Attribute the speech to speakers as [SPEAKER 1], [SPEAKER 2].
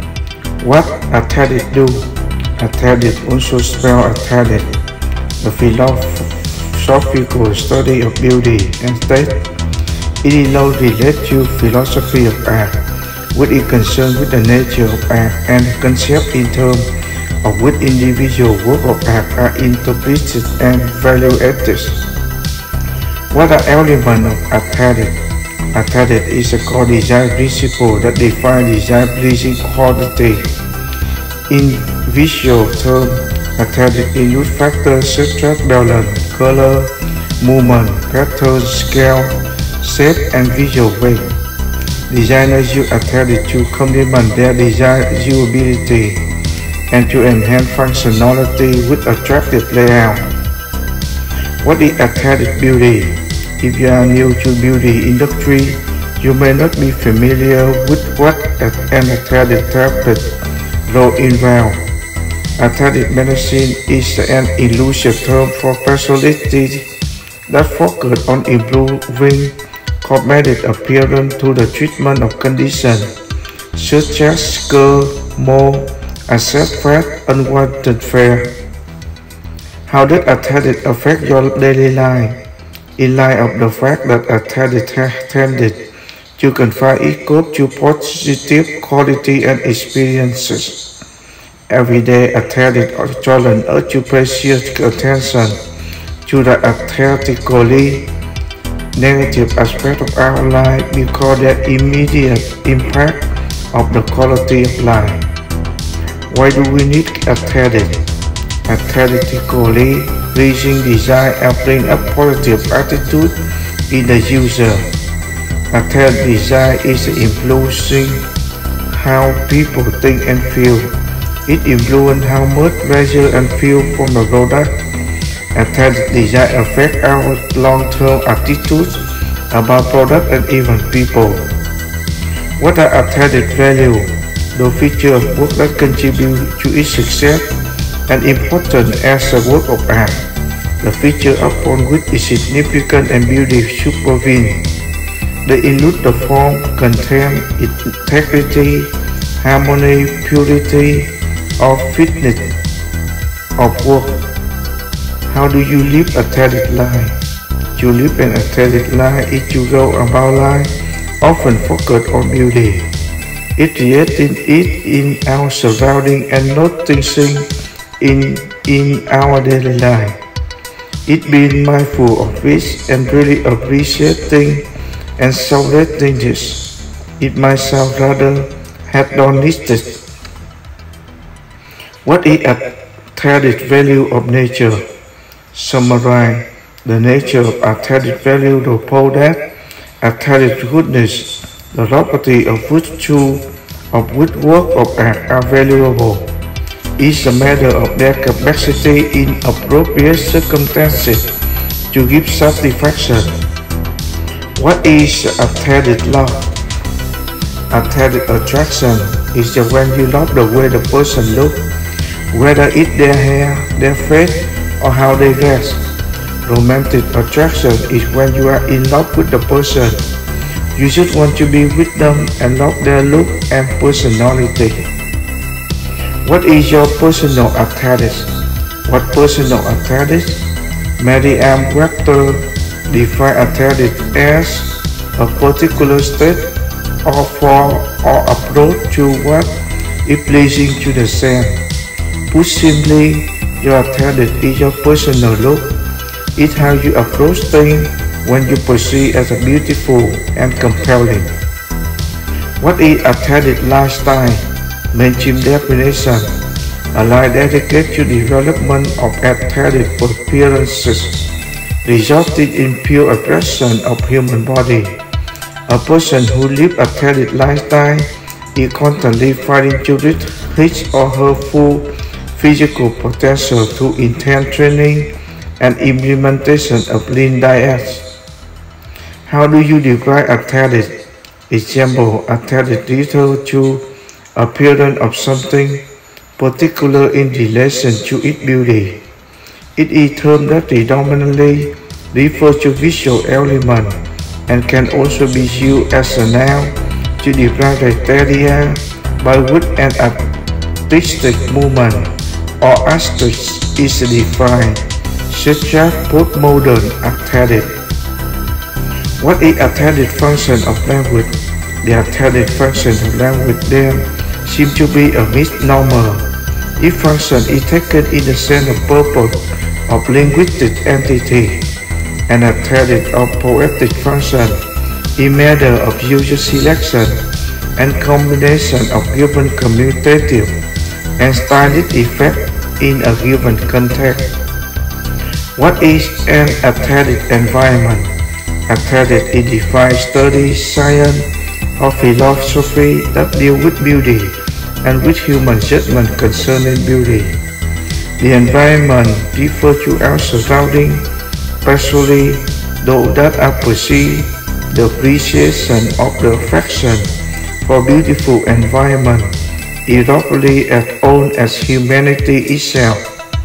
[SPEAKER 1] What aesthetic do? Aesthetic also spell aesthetic, the philosophical study of beauty and state. It is related to philosophy of art, which is concerned with the nature of art and concept in terms of which individual work of art are interpreted and evaluated. What are elements of aesthetic? Aesthetic is a core design principle that defines design pleasing quality. In visual terms, aesthetic includes factors such as balance, color, movement, pattern, scale, shape, and visual weight. Designers use aesthetic to complement their design usability and to enhance functionality with attractive layout. What is aesthetic beauty? If you are new to beauty industry, you may not be familiar with what an aesthetic therapist role involves. Aesthetic medicine is an elusive term for specialties that focus on improving cosmetic appearance through the treatment of conditions such as scur, mole, acid fat, unwanted fare. How does aesthetic affect your daily life? In light of the fact that aesthetic tended to confine equal to positive quality and experiences. Every day aesthetic challenge us to pay attention to the aesthetically negative aspect of our life because their immediate impact of the quality of life. Why do we need aesthetic? Aesthetically design and bring a positive attitude in the user. Aesthetic design is influencing how people think and feel. It influences how much pleasure and feel from the product. Aesthetic design affects our long-term attitudes about product and even people. What are aesthetic value? The feature of work that contribute to its success and important as a work of art. The feature upon which is significant and beauty supervene. They include the form, content, integrity, harmony, purity, or fitness of work. How do you live a aesthetic life? You live an aesthetic life if you go about life often focus on beauty. It creating it in our surrounding and noticing in, in our daily life. It being mindful of this and really appreciating and celebrating this. It might sound rather hedonistic. What is aesthetic value of nature? Summarize the nature of aesthetic value to pole that aesthetic goodness, the property of virtue of which work of art are valuable is a matter of their capacity in appropriate circumstances to give satisfaction. What is aesthetic love? Aesthetic attraction is when you love the way the person looks, whether it's their hair, their face, or how they dress. Romantic attraction is when you are in love with the person. You should want to be with them and love their look and personality. What is your personal aesthetics? What personal aesthetics? Merriam Webster define aesthetic as a particular state or form or approach to what is pleasing to the sense. Put simply, your aesthetic is your personal look. It's how you approach things when you perceive as beautiful and compelling. What is aesthetic lifestyle? Mainstream definition, a life dedicated to development of aesthetic appearances, resulting in pure expression of human body. A person who lives a aesthetic lifestyle is constantly fighting to reach his or her full physical potential through intense training and implementation of lean diets. How do you describe aesthetic? Example, aesthetic detail to appearance of something particular in relation to its beauty. It is termed that predominantly refer to visual element and can also be used as a noun to describe criteria by which an artistic movement or aesthetic is defined, such as postmodern aesthetic. What is aesthetic function of language? The aesthetic function of language then seems to be a misnomer. If function is taken in the sense of purpose of linguistic entity, an aesthetic or poetic function is matter of user selection and combination of given commutative and stylistic effect in a given context. What is an aesthetic environment? Aesthetic is defined study, science, or philosophy that deal with beauty and with human judgment concerning beauty. The environment refers to our surrounding, especially those that perceived the appreciation of the affection for beautiful environment equally as old as humanity itself.